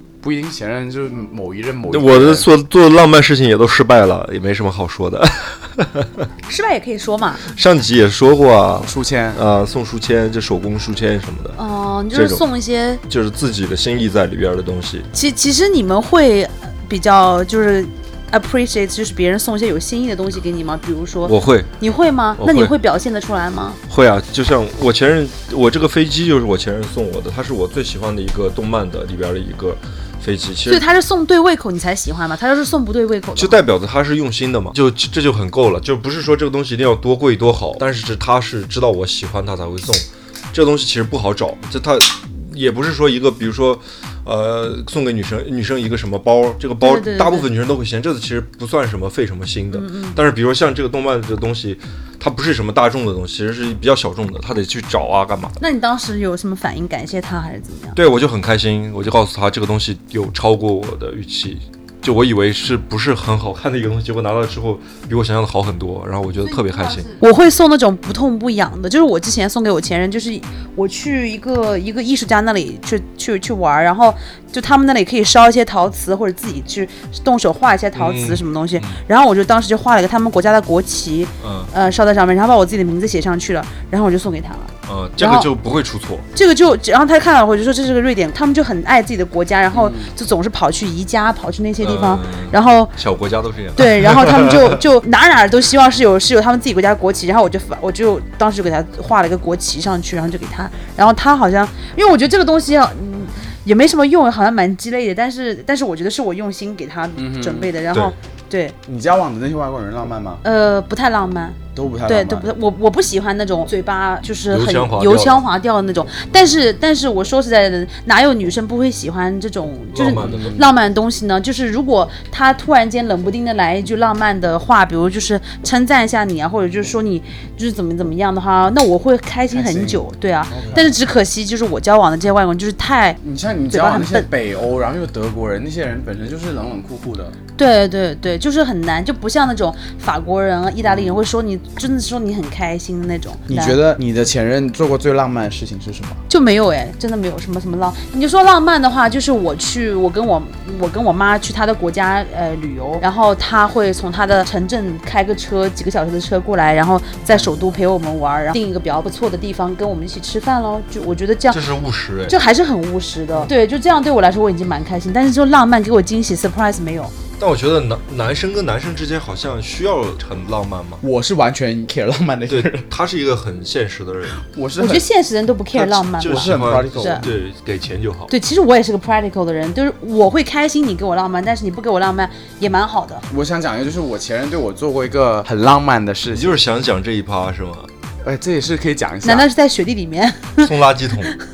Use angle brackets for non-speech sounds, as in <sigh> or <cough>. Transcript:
不一定前任就是某一任某一我任的做做浪漫事情也都失败了，也没什么好说的。 <laughs> 失败也可以说嘛，上集也说过啊，书签。呃，送书签，就手工书签什么的，嗯、你就这是种送一些就是自己的心意在里边的东西。其其实你们会呃比较就是 appreciate，就是别人送一些有心意的东西给你吗？比如说，我会你会吗？我那你会会表现得出来吗？会啊，就像我前任，我这个飞机就是我前任送我的，它是我最喜欢的一个动漫的里边的一个飞机，其所以实。他是送对胃口你才喜欢嘛，他要是送不对胃口就的话，代表着他是用心的嘛，就这就很够了，就不是说这个东西一定要多贵多好，但是他是知道我喜欢他才会送，这个东西其实不好找，就他也不是说一个，比如说，呃，送给女生女生一个什么包，这个包对对对对嗯大部分女生都会嫌，这个其实不算什么费什么心的，但是比如说像这个动漫这个东西，它不是什么大众的东西，其实是比较小众的，他得去找啊干嘛的。那你当时有什么反应？感谢他还是怎么样？对，我就很开心，我就告诉他这个东西有超过我的预期，就我以为是不是很好看的一个东西，结果拿到之后比我想象的好很多，然后我觉得特别开心。我会送那种不痛不痒的，就是我之前送给我前任，就是我去一个一个艺术家那里去去去玩儿，然后就他们那里可以烧一些陶瓷，或者自己去动手画一些陶瓷嗯什么东西，然后我就当时就画了一个他们国家的国旗，嗯呃，烧在上面，然后把我自己的名字写上去了，然后我就送给他了。嗯呃，这然个后就不会出错。这个就，然后他看了我就说这是个瑞典，他们就很爱自己的国家，然后就总是跑去宜家，跑去那些地方，嗯然后小国家都 <laughs> 是这样。对，然后他们就就哪哪都希望是有是有他们自己国家国旗，然后我就发我就当时就给他画了一个国旗上去，然后就给他，然后他好像因为我觉得这个东西啊嗯也没什么用，好像蛮鸡肋的，但是但是我觉得是我用心给他准备的，然后对你交往的那些外国人浪漫吗？呃不太浪漫，都不太对，浪漫都不我我不喜欢那种嘴巴就是油很腔滑调的油腔滑调的那种。但是但是我说实在的，哪有女生不会喜欢这种就是浪漫的东西浪漫的东西呢？就是如果他突然间冷不丁的来一句浪漫的话，比如就是称赞一下你啊，或者就是说你就是怎么怎么样的话，那我会开心很久，对啊。但是只可惜就是我交往的这些外国人就是太你像你嘴交巴往很那些笨北欧，然后又德国人，那些人本身就是冷冷酷酷的，对对对，就是很难，就不像那种法国人、啊、意大利人会说你真的说你很开心的那种。你对啊觉得你的前任做过最浪漫的事情是什么？就没有哎，真的没有什么什么浪。你就说浪漫的话，就是我去，我跟我我跟我妈去她的国家呃旅游，然后她会从她的城镇开个车，几个小时的车过来，然后在首都陪我们玩儿，然后定一个比较不错的地方跟我们一起吃饭喽。就我觉得这样这是务实哎。就还是很务实的，对，就这样对我来说我已经蛮开心。但是就浪漫给我惊喜 surprise 没有，哎但我觉得男男生跟男生之间好像需要很浪漫嘛。我是完全 care 浪漫的一个对人，，他是一个很现实的 <laughs> 人，我是我觉得很现实人都不 care 浪漫就吧。喜欢我是很 practical 对，给钱就好。对，其实我也是个 practical 的人，就是我会开心你给我浪漫，但是你不给我浪漫也蛮好的。我想讲一个，就是我前任对我做过一个很浪漫的事你情，就是想讲这一趴是吗？哎，这也是可以讲一下。难道是在雪地里面？送垃 <laughs> 圾桶。